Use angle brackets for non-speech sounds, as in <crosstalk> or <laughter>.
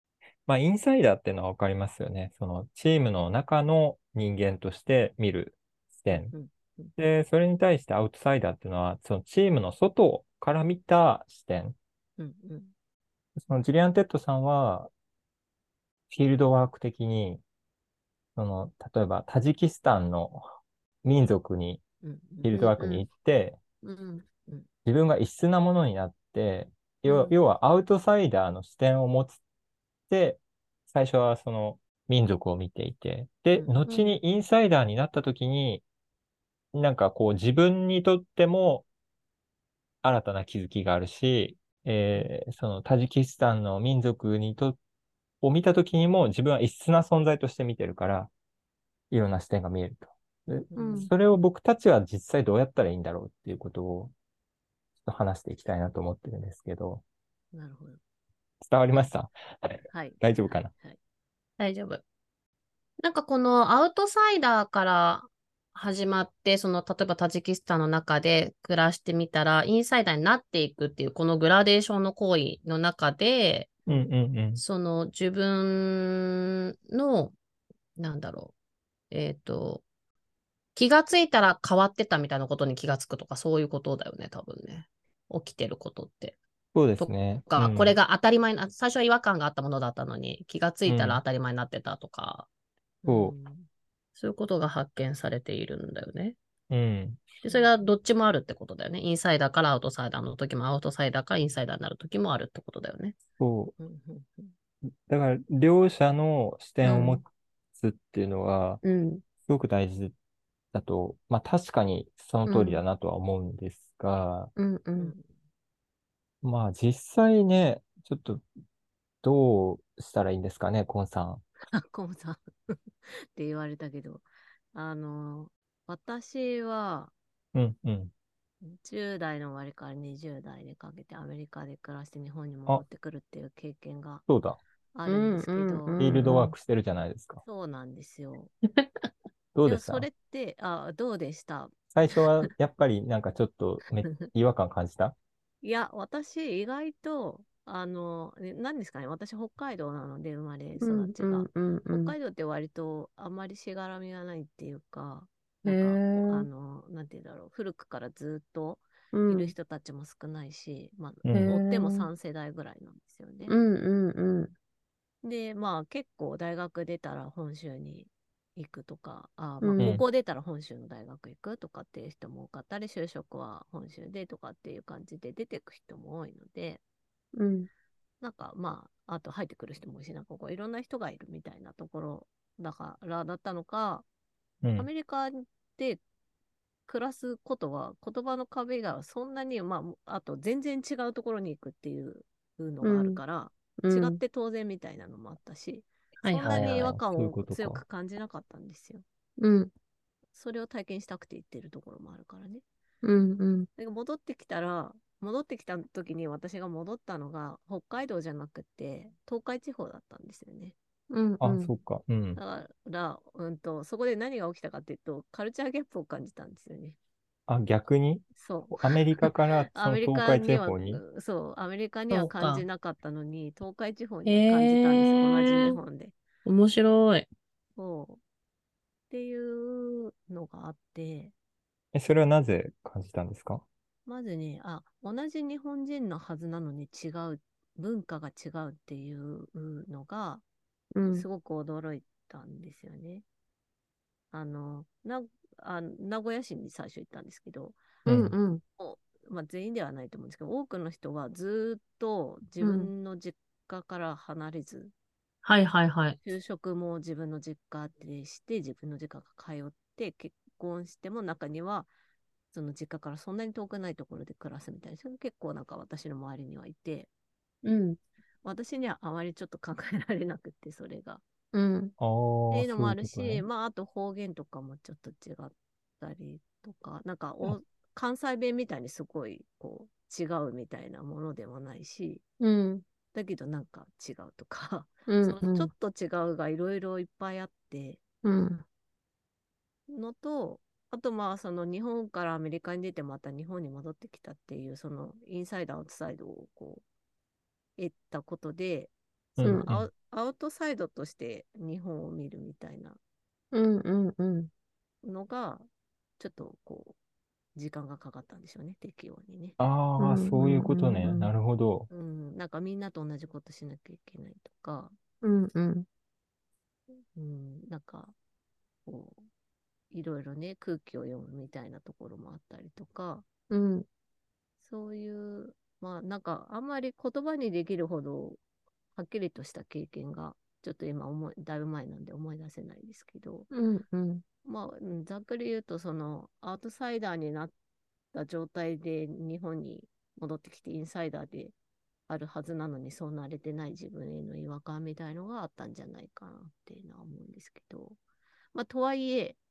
まあ、インサイダーっていうのはわかりますよね。そのチームの中の人間として見る視点。で、それに対してアウトサイダーっていうのは、そのチームの外から見た視点。うんうん、そのジリアン・テッドさんは、フィールドワーク的に、その、例えばタジキスタンの民族にうんフィールドワークに行って、自分が異質なものになって、要うん。要はアウトサイダーの視点を持つって、最初はその民族を見ていて、で、うん後にインサイダーになった時に、なんかこう自分にとっても新たな気づきがあるし、えーそのタジキスタンの民族にとを見た時にも自分は異質な存在として見てるから、いろんな視点が見えると。でうんそれを僕たちは実際どうやったらいいんだろうっていうことを、ちょっと話していきたいなと思ってるんですけど、なるほど。伝わりました？はい。大丈夫かな？はい。大丈夫。なんかこのアウトサイダーから始まって、その例えばタジキスタンの中で暮らしてみたら、インサイダーになっていくっていうこのグラデーションの行為の中で、うんうんうん。その自分の、なんだろう、えっ、と、気がついたら変わってたみたいなことに気がつくとか、そういうことだよね、多分ね。起きてることって。そうですね。か、うんこれが当たり前な、最初は違和感があったものだったのに、気がついたらうん当たり前になってたとか、そうんそういうことが発見されているんだよね。うん。でそれがどっちもあるってことだよね。インサイダーからアウトサイダーの時も、アウトサイダーからインサイダーになる時もあるってことだよね。そうんうんうんう。だから、両者の視点を持つっていうのは、うん。すごく大事だと、まあ確かにその通りだなとは思うんですが、うんう。うんんまあ実際ね、ちょっとどうしたらいいんですかね、コンさん。あ、<laughs> コムさん <laughs> って言われたけど、あの、私はうんうん。10代の終わりから20代にかけてアメリカで暮らして日本に戻ってくるっていう経験がそうだ。あるんですけど、うんうんうんフィールドワークしてるじゃないですか。そうなんですよ。<laughs> どうでした？もそれって、あ、どうでした？最初はやっぱりなんかちょっとめ <laughs> 違和感感じた？いや、私、意外と、あの、ね何ですかね、私、北海道なので、生まれ育ちが。うんうん北海道って割とあんまりしがらみがないっていうか、へなんか、ー。あの、なんて言うんだろう、古くからずっとうん。いる人たちも少ないし、まあ、うん。へー追っても3世代ぐらいなんですよね。うんうんうん。で、まあ、結構大学出たら本州に行くとか、あうん。まあ、高校出たら本州の大学行くとかっていう人も多かったり、就職は本州でとかっていう感じで出てく人も多いので、うん。なんかまあ、あと入ってくる人も多いし、なんかこういろんな人がいるみたいなところだからだったのか、うんアメリカで暮らすことは言葉の壁がそんなに、まあ、あと全然違うところに行くっていうのがあるから、うん。違って当然みたいなのもあったし、はいそんなに違和感を強く感じなかったんですよ。うんそれを体験したくて行ってるところもあるからね。うんうんで戻ってきたら、戻ってきた時に私が戻ったのが北海道じゃなくて東海地方だったんですよね。うんあ、そうか。うんだ。から、うんと、そこで何が起きたかっていうと、カルチャーギャップを感じたんですよね。あ、逆に？そう。アメリカからそ <laughs> アメリの東カには海地方に？うんそう、アメリカには感じなかったのに、東海地方には感じたんです、へー同じ日本で。面白い。そう。っていうのがあって、え、それはなぜ感じたんですか？まずね、あ、同じ日本人のはずなのに違う、文化が違うっていうのが、うんすごく驚いたんですよね。あの、なあ名古屋市に最初行ったんですけど、うんうんまあ、全員ではないと思うんですけど、多くの人はずっと自分の実家から離れず、はいはいはい。就職も自分の実家でして、自分の実家が通って、結婚しても中には、その実家からそんなに遠くないところで暮らすみたいな人が結構なんか私の周りにはいて、うん私にはあまりちょっと考えられなくて、それが。うん。っていうのもあるし、そういうこまあ、あと方言とかもちょっと違ったりとか、なんかお、関西弁みたいにすごいこう違うみたいなものでもないし、うん。だけどなんか違うとか、うん <laughs> そのちょっと違うがいろいろいっぱいあって、うん。のと、あとまあその日本からアメリカに出てまた日本に戻ってきたっていうそのインサイドアウトサイドをこう得たことで、そうん。のアウ,、アウトサイドとして日本を見るみたいなうんうんうん。のが、ちょっとこう、時間がかかったんでしょうね、適応にね。ああ、うん。そういうことね。なるほど。うん、なんかみんなと同じことしなきゃいけないとか、うんうん。うん、なんか、こう、いろいろね、空気を読むみたいなところもあったりとか、うん。そういう、まあなんかあんまり言葉にできるほどはっきりとした経験が、ちょっと今思い、だいぶ前なんで思い出せないですけど、うん。うん。まあうんざっくり言うと、そのアウトサイダーになった状態で日本に戻ってきてインサイダーであるはずなのにそうなれてない自分への違和感みたいのがあったんじゃないかなっていうのは思うんですけど、まあとはいえ、